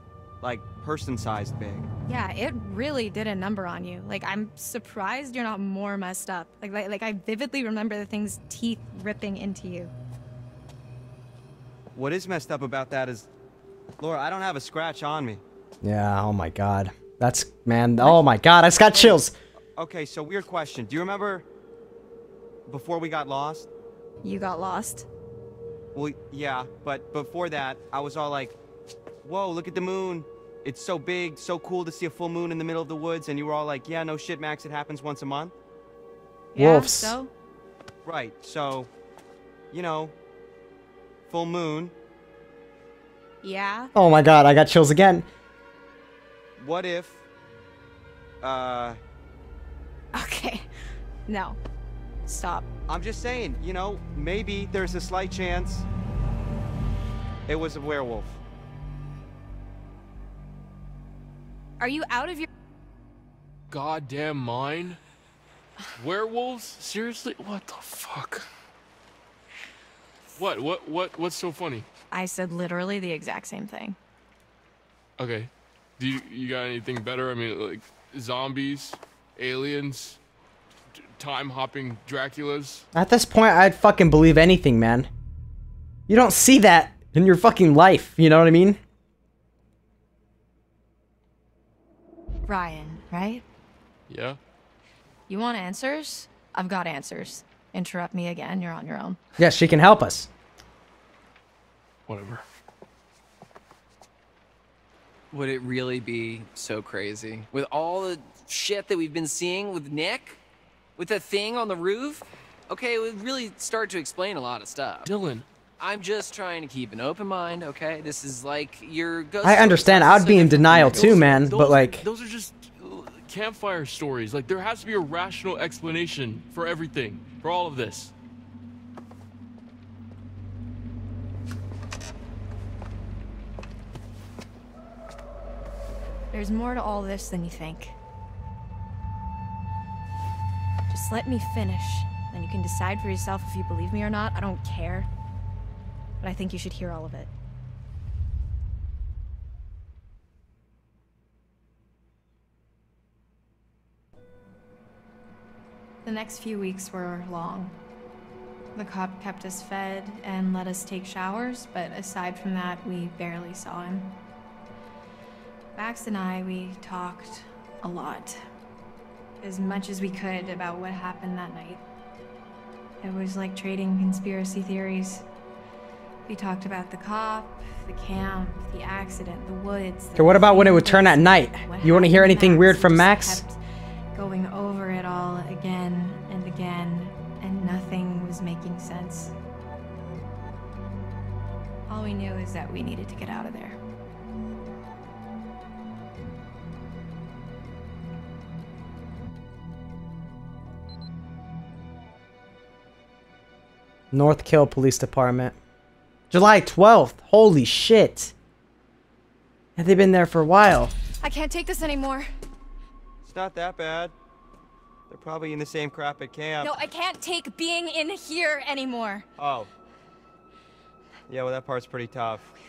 Like, person-sized big. Yeah, it really did a number on you. Like, I'm surprised you're not more messed up. Like, like, like I vividly remember the thing's teeth ripping into you. What is messed up about that is... Laura, I don't have a scratch on me. Yeah, oh my god. That's, man, oh my god, I just got chills. Okay, so weird question. Do you remember before we got lost? You got lost? Well, yeah, but before that, I was all like, whoa, look at the moon. It's so big, so cool to see a full moon in the middle of the woods. And you were all like, yeah, no shit, Max, it happens once a month. Yeah, Wolves. so? Right, so, you know, full moon. Yeah. Oh my god, I got chills again. What if, uh, Okay. No. Stop. I'm just saying, you know, maybe there's a slight chance it was a werewolf. Are you out of your. goddamn mind? Werewolves? Seriously? What the fuck? What? What? What? What's so funny? I said literally the exact same thing. Okay. Do you, you got anything better? I mean, like zombies, aliens, time hopping Draculas. At this point, I'd fucking believe anything, man. You don't see that in your fucking life, you know what I mean? Ryan, right? Yeah. You want answers? I've got answers. Interrupt me again, you're on your own. Yes, she can help us. Whatever. Would it really be so crazy? With all the shit that we've been seeing with Nick? With the thing on the roof? Okay, it would really start to explain a lot of stuff. Dylan. I'm just trying to keep an open mind, okay? This is like your ghost I understand. I'd be in denial too, man. Those, But like, those are just campfire stories. Like there has to be a rational explanation for everything, for all of this. There's more to all this than you think. Just let me finish, then you can decide for yourself if you believe me or not. I don't care. But I think you should hear all of it. The next few weeks were long. The cop kept us fed and let us take showers, but aside from that, we barely saw him. Max and I, we talked a lot. As much as we could about what happened that night. It was like trading conspiracy theories. We talked about the cop, the camp, the accident, the woods. okay, what about when it would turn at night? You want to hear anything next? weird from Max? Kept Going over it all again and again, and nothing was making sense. All we knew is that we needed to get out of there. North Kill Police Department. July 12th. Holy shit. Have they been there for a while? I can't take this anymore. It's not that bad. They're probably in the same crap at camp. No, I can't take being in here anymore. Oh. Yeah, well, that part's pretty tough.